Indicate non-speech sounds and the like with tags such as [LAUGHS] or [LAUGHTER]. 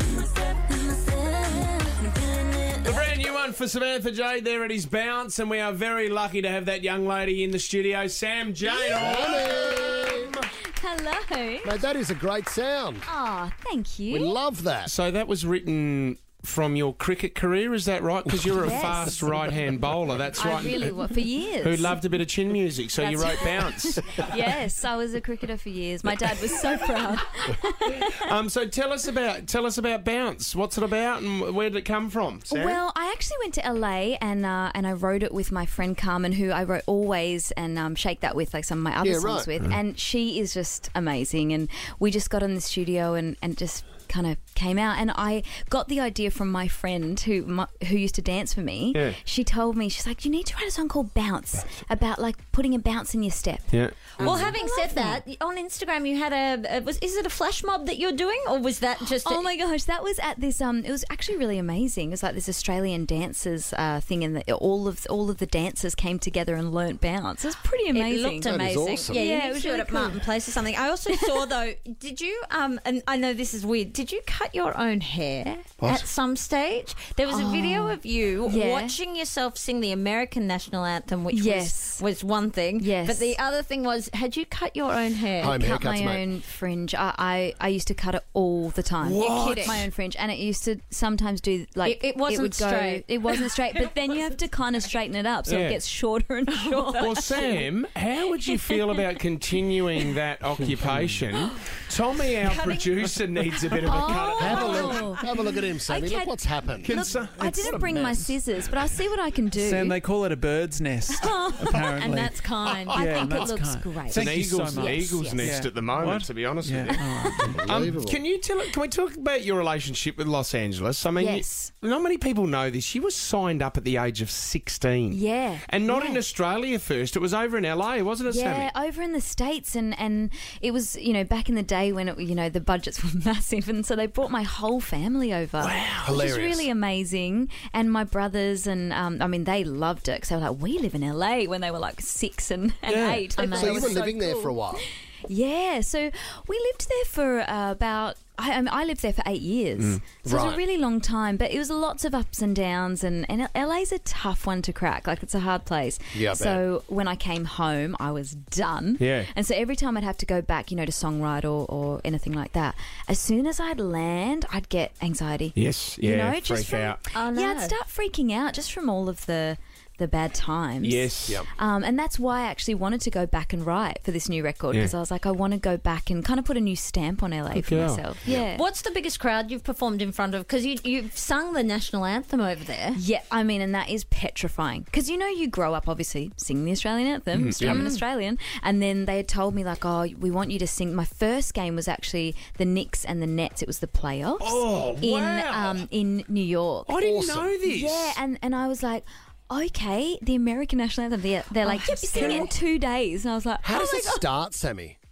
The brand new one for Samantha Jade. There it is, bounce, and we are very lucky to have that young lady in the studio, Sam Jade. Hello. Mate, that is a great sound. Oh, thank We you. love that. So that was written from your cricket career, is that right? Because you're a Yes. fast right-hand bowler. That's I right. really was for years. Who loved a bit of chin music, so you wrote That's- [LAUGHS] bounce. Yes, I was a cricketer for years. My dad was so proud. um, so tell us about tell us about bounce. What's it about, and where did it come from? Sam? Well, I actually went to LA and uh, and I wrote it with my friend Carmen, who I wrote always and um, shake that with, like some of my other Yeah, songs right. with, and she is just amazing. And we just got in the studio and and just kind of came out and I got the idea from my friend who my, who used to dance for me. Yeah. She told me she's like, you need to write a song called Bounce about like putting a bounce in your step. yeah. Well, having said that, on Instagram you had a, a was is it a flash mob that you're doing or was that just? Oh my gosh, that was at this. Um, it was actually really amazing. It was like this Australian dancers uh, thing, and the, all of all of the dancers came together and learnt bounce. It was pretty It amazing. looked That is amazing. awesome. Yeah, you Yeah, need it to was do it really at Martin Place or something. I also saw though. Did you? Um, and I know this is weird. Did you cut your own hair at some stage? There was a video of you Yeah. watching yourself sing the American national anthem, which Yes. was was one thing. Yes. but the other thing was, had you cut your own hair? Home cut my haircuts, mate. own fringe. I, I I used to cut it all the time. What? Cut My own fringe, and it used to sometimes do like It- it wasn't would go- straight. It [LAUGHS] wasn't straight, but then you have to kind of straighten it up so Yeah. it gets shorter and shorter. Well, Sam, how would you feel about continuing that occupation? Tommy, our producer, needs a bit of a cut. Have a look. Have a look at him, Sammy. Oh. Okay. Look what's happened. Can Look, so- I didn't bring my scissors, but I'll see what I can do. Sam, they call it a bird's nest, [LAUGHS] apparently. and that's kind. I Yeah, think it that's looks kind. great. It's an Thank you so eagle's, much. eagle's Yes, nest yes. at the moment, What? to be honest yeah. with you. all right. Um, Unbelievable. can you tell? Can we talk about your relationship with Los Angeles? I mean, Yes. you- not many people know this. You were signed up at the age of sixteen. Yeah, and not in yeah. Australia first. It was over in LA, wasn't it, Yeah, Sammy? over in the states, and and it was you know back in the day when it you know the budgets [LAUGHS] were massive, and so they brought my whole family over. Wow, Hilarious. Which is really amazing. And my brothers, and um, I mean they loved it because they were like, we live in LA when they were like six and, and Yeah. eight. They thought So Oh it you was were living there cool. for a while. Yeah, so we lived there for uh, about. I, I, mean, I lived there for eight years, so it was Mm, Right. a really long time. But it was lots of ups and downs, and, and LA's a tough one to crack. Like it's a hard place. Yeah, I bet. So when I came home, I was done. Yeah. And so every time I'd have to go back, you know, to songwrite or, or anything like that. As soon as I'd land, I'd get anxiety. Yes, you yeah, know, freak just from, out. Oh, no. Yeah, I'd start freaking out just from all of the the bad times. Yes. Yep. Um, and that's why I actually wanted to go back and write for this new record Yeah. because I was like, I want to go back and kind of put a new stamp on LA for girl. myself. Yeah. What's the biggest crowd you've performed in front of? Because you you've sung the national anthem over there. Yeah, I mean, and that is petrifying because you know you grow up obviously singing the Australian Mm-hmm. anthem. I'm an Australian, and then they had told me like, "Oh, we want you to sing." My first game was actually the Knicks and the Nets. It was the playoffs Oh, in wow. um, in New York. I didn't Awesome. know this. Yeah, and, and I was like, okay, the American national anthem. They're, they're like, yep, you sing it in two days. And I was like, Oh, How oh does my it start, Sammy?